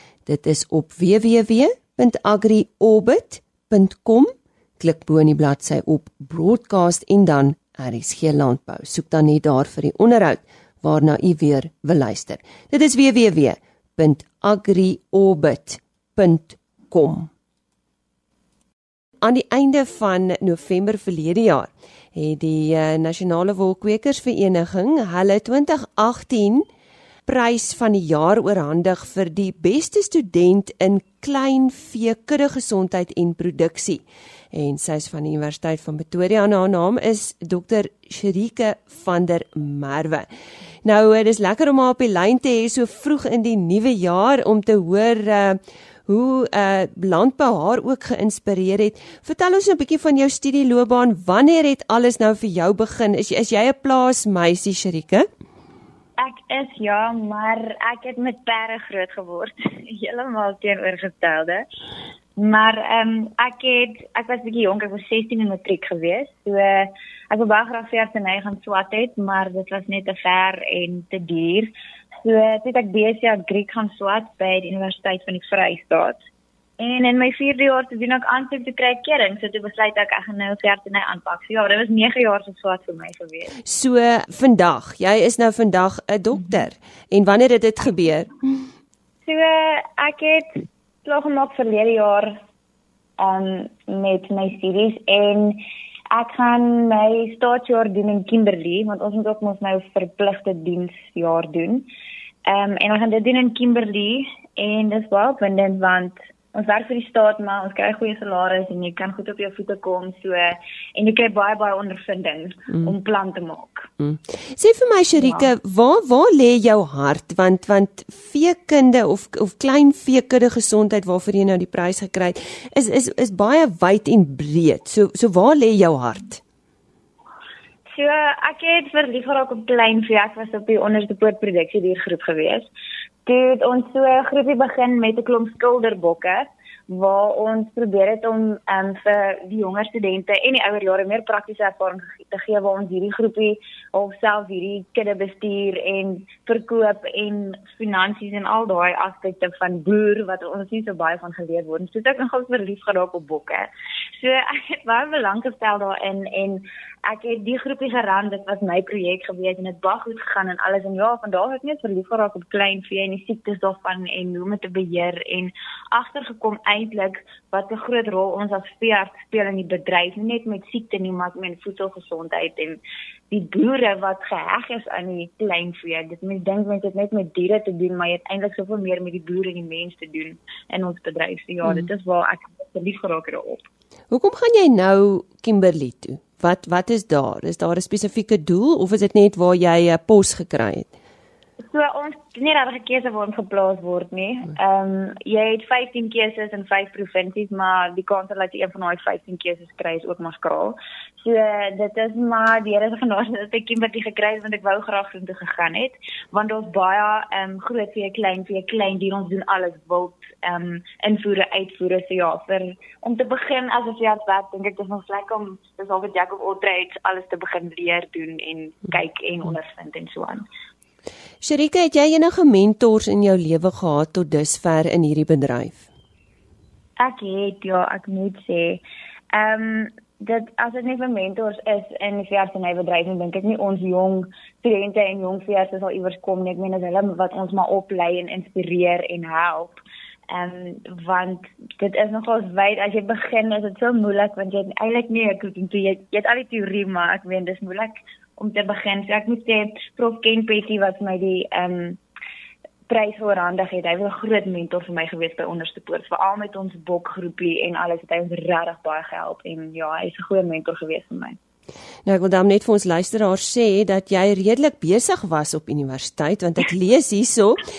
Dit is op www.agriorbit.com. Klik bo in die bladsy op broadcast en dan RSG landbou. Soek dan net daar vir die onderhoud waarna u weer wil luister. Dit is www.agriorbit.com. Aan die einde van November verlede jaar het die uh, Nasionale Wolkwekersvereniging hulle 2018 prys van die jaar oorhandig vir die beste student in klein vee kudde gesondheid en produksie. en sy is van die Universiteit van Pretoria. Haar naam is Dr. Sherike van der Merwe. Nou, dit is lekker om haar op die lyn te hê so vroeg in die nuwe jaar om te hoor uh hoe uh landbou haar ook geïnspireer het. Vertel ons 'n bietjie van jou studieloopbaan. Wanneer het alles nou vir jou begin? Is is jy 'n plaasmeisie, Sherike? Ek is ja, maar ek het met perde groot geword. Heeltemal teenoorgestelde. Maar ehm um, ek het ek was bietjie jonk, ek was 16 in matriek gewees. So ek wou baie graag vir sy gaan swat het, maar dit was net te ver en te duur. So het ek BSc Griek gaan swat by die Universiteit van die Vrystaat. En in my 4de jaar te doen ek aansoek te kry kering, so toe besluit ek ek gaan nou verseny aanpak. So ja, dit was 9 jaar se swaat vir my gewees. So vandag, jy is nou vandag 'n dokter. En wanneer het dit gebeur? So ek het klaar gemaak verlede jaar um met my studies en ek gaan my staatsjaar doen in Kimberley, want ons moet ook mos nou verpligte diensjaar doen. Ehm um, en ons gaan dit doen in Kimberley en dis baie opwindend want ons werk vir die staat maar ons kry goeie salarisse en jy kan goed op jou voete kom so en jy kry baie baie ondervinding mm. om plan te maak. Mm. Sê vir my Sherike, ja. waar waar lê jou hart want want veekunde of of klein veekudde gesondheid waarvoor jy nou die prys gekry het is is is baie wyd en breed. So so waar lê jou hart? So ek het verlief geraak op klein vee. Ek was op die onderste poortproduksie diergroep gewees. Toe het ons so groepie begin met 'n klomp skilderbokke waar ons probeer het om um, vir die jonger studente en die ouer jare meer praktiese ervaring te gee waar ons hierdie groepie of self hierdie kudde bestuur en verkoop en finansies en al daai aspekte van boer wat ons nie so baie van geleer word. So ek het nogal verlief geraak op bokke. So ek het baie belang gestel daarin en ek het die groepie geran dit was my projek gewees en dit baie goed gegaan en alles en ja van daar het ek net verlief geraak op klein vee en die siektes daarvan en hoe om dit te beheer en agtergekom eintlik wat 'n groot rol ons as veearts speel in die bedryf nie net met siekte nie maar met voedselgesondheid en die boere wat geheg is aan die klein vee dit mense dink mense het net met diere te doen maar jy het eintlik soveel meer met die boere en die mense te doen in ons bedryf so ja mm. dit is waar ek verlief geraak het op Hoekom gaan jy nou Kimberley toe? Wat wat is daar? Is daar 'n spesifieke doel of is dit net waar jy 'n pos gekry het? So ons nie regtig 'n keuse waar ons geplaas word nie. Ehm um, jy het 15 keuses in 5 provinsies, maar die kans dat jy een van daai 15 keuses kry is ook maar skraal. So dit is maar die Here se genade dat ek iemand gekry het want ek wou graag so toe gegaan het, want ons baie ehm um, groot vir klein vir klein die ons doen alles wild ehm um, invoere uitvoere so ja, vir om te begin as ons ja werk, dink ek dis ons lekker om dis al wat Jacob Oldreich alles te begin leer doen en kyk en ondervind en so aan. Sherika, het jy enige mentors in jou lewe gehad tot dusver in hierdie bedryf? Ek het ja, ek moet sê. Ehm um, dat as dit nie vir mentors is in die veeartsenybedryf nie, dink ek nie ons jong studente en jong veeartse sal iewers kom nie. Ek meen as hulle wat ons maar oplei en inspireer en help. Ehm um, want dit is nogal wyd as jy begin is dit so moeilik want jy eintlik nie ek weet jy, jy het al die teorie maar ek meen dis moeilik om te begin. So ek moet sê Prof Ken Petty wat my die ehm um, prys voorhandig het. Hy was 'n groot mentor vir my gewees by Onderste Poort, veral met ons bokgroepie en alles het hy ons regtig baie gehelp en ja, hy's 'n goeie mentor gewees vir my. Nou ek wil dan net vir ons luisteraars sê dat jy redelik besig was op universiteit want ek lees hierso